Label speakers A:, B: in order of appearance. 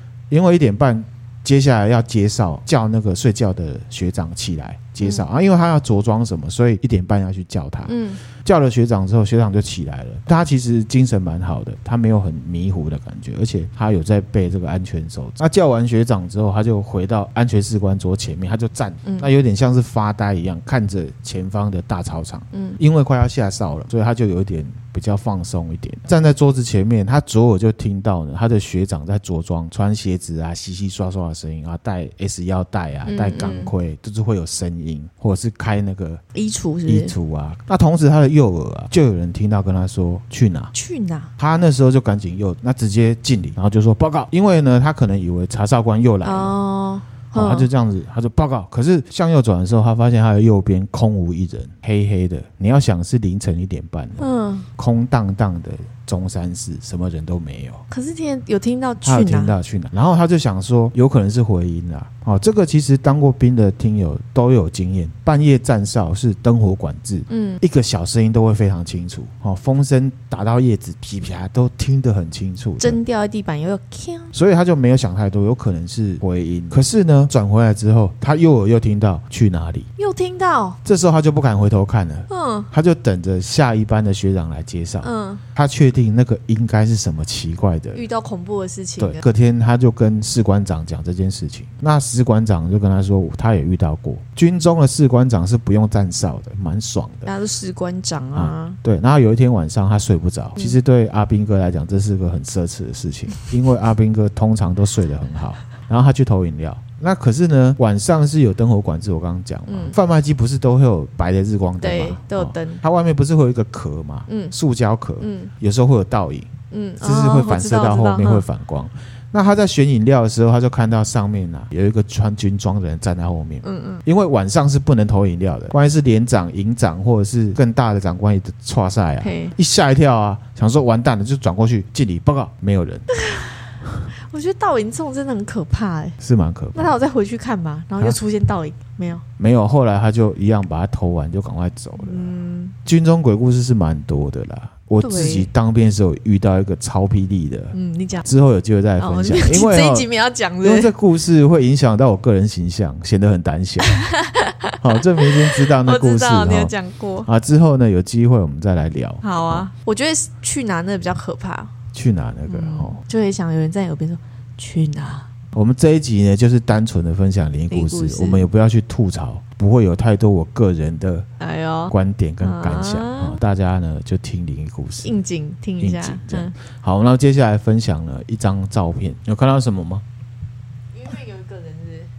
A: 因为一点半接下来要接哨，叫那个睡觉的学长起来接哨、啊，因为他要着装什么，所以一点半要去叫他。
B: 嗯
A: 叫了学长之后，学长就起来了。他其实精神蛮好的，他没有很迷糊的感觉，而且他有在背这个安全守则。那叫完学长之后，他就回到安全士官桌前面，他就站，
B: 嗯
A: 那有点像是发呆一样，看着前方的大操场。
B: 嗯
A: 因为快要下哨了，所以他就有一点比较放松一点，站在桌子前面，他左耳就听到呢，他的学长在着装、穿鞋子啊、洗洗刷刷的声音啊，戴 S 腰带啊
B: 嗯，
A: 戴钢盔，就是会有声音，或者是开那个
B: 衣橱是不
A: 衣
B: 是？
A: 橱啊。那同时他的右耳啊，就有人听到跟他说去哪。
B: 去哪？
A: 他那时候就赶紧右，那直接敬礼，然后就说报告，因为呢，他可能以为查哨官又来了，
B: 哦，
A: 哦，
B: 嗯
A: 他就这样子，他就报告。可是向右转的时候，他发现他的右边空无一人，黑黑的。你要想是凌晨一点半，
B: 嗯，
A: 空荡荡的中山市，什么人都没有。
B: 可是天有听到去
A: 他有听
B: 哪？
A: 到去哪，然后他就想说，有可能是回音啦。哦，这个其实当过兵的听友都有经验，半夜站哨是灯火管制，
B: 嗯，
A: 一个小声音都会非常清楚。哦，风声打到叶子噼啪都听得很清楚的。
B: 针掉在地板，有有锵，
A: 所以他就没有想太多，有可能是回音。可是呢，转回来之后，他右耳又听到去哪里，
B: 又听到，
A: 这时候他就不敢回头看了，
B: 嗯
A: 他就等着下一班的学长来介绍。
B: 嗯，
A: 他确定那个应该是什么奇怪的。
B: 遇到恐怖的事情
A: 对，
B: 了，
A: 隔天他就跟士官长讲这件事情，那士官长就跟他说，他也遇到过，军中的士官长是不用站哨的，蛮爽的。
B: 大家都士官长啊，
A: 对，然后有一天晚上他睡不着，
B: 嗯
A: 其实对阿兵哥来讲，这是个很奢侈的事 情，因为阿兵哥通常都睡得很好。然后他去投饮料，那可是呢，晚上是有灯火管制，我刚刚讲嘛
B: 嗯，
A: 贩卖机不是都会有白的日光灯
B: 对
A: 吗？，
B: 都有
A: 哦
B: 灯，
A: 它外面不是会有一个壳嘛，
B: 嗯
A: 塑胶壳，
B: 嗯
A: 有时候会有倒影，
B: 嗯，
A: 就是会反射到后面会
B: 会，
A: 反光。那他在选饮料的时候，他就看到上面啊有一个穿军装的人站在后面，
B: 嗯嗯
A: 因为晚上是不能投饮料的，万一是连长、营长或者是更大的长官也错赛
B: 嗯，
A: 啊，
B: 嘿，
A: 一吓一跳啊，想说完蛋了，就转过去敬礼报告，没有 人，
B: 我觉得倒影这种真的很可怕哎，
A: 是蛮可
B: 那
A: 怕
B: 他
A: 的。
B: 有再回去看吧，然后又
A: 啊
B: 出现倒影，没有，
A: 没有，后来他就一样把它投完，就赶快走了。
B: 嗯，
A: 军中鬼故事是蛮多的啦，我
B: 对
A: 自己当兵的时候有遇到一个超霹雳的，
B: 嗯，你讲，
A: 之后有机会再来
B: 哦，
A: 分
B: 你
A: 享，因 为
B: 这
A: 哦
B: 一集没有要讲
A: 因为
B: 的，
A: 这故事会影响到我个人形象，显得很胆小。好，这明天知道那
B: 我
A: 故
B: 知
A: 事哦
B: 道
A: 哈
B: 你有讲过。
A: 啊，之后呢有机会我们再来聊。
B: 好啊，我觉得去拿那个比较可怕，
A: 去哪那个
B: 嗯
A: 哦。
B: 就会想有人在你耳边说去哪？
A: 我们这一集呢，就是单纯的分享灵异故
B: 灵异故
A: 事，
B: 事
A: 我们也不要去吐槽，不会有太多我个人的
B: 哎呦，
A: 观点跟感想
B: 啊
A: 啊、哦大家呢就听灵异故事。
B: 应景听一下
A: 应景，这样
B: 嗯，
A: 好，那接下来分享了一张照片，有看到什么吗？
B: 因为有一个人是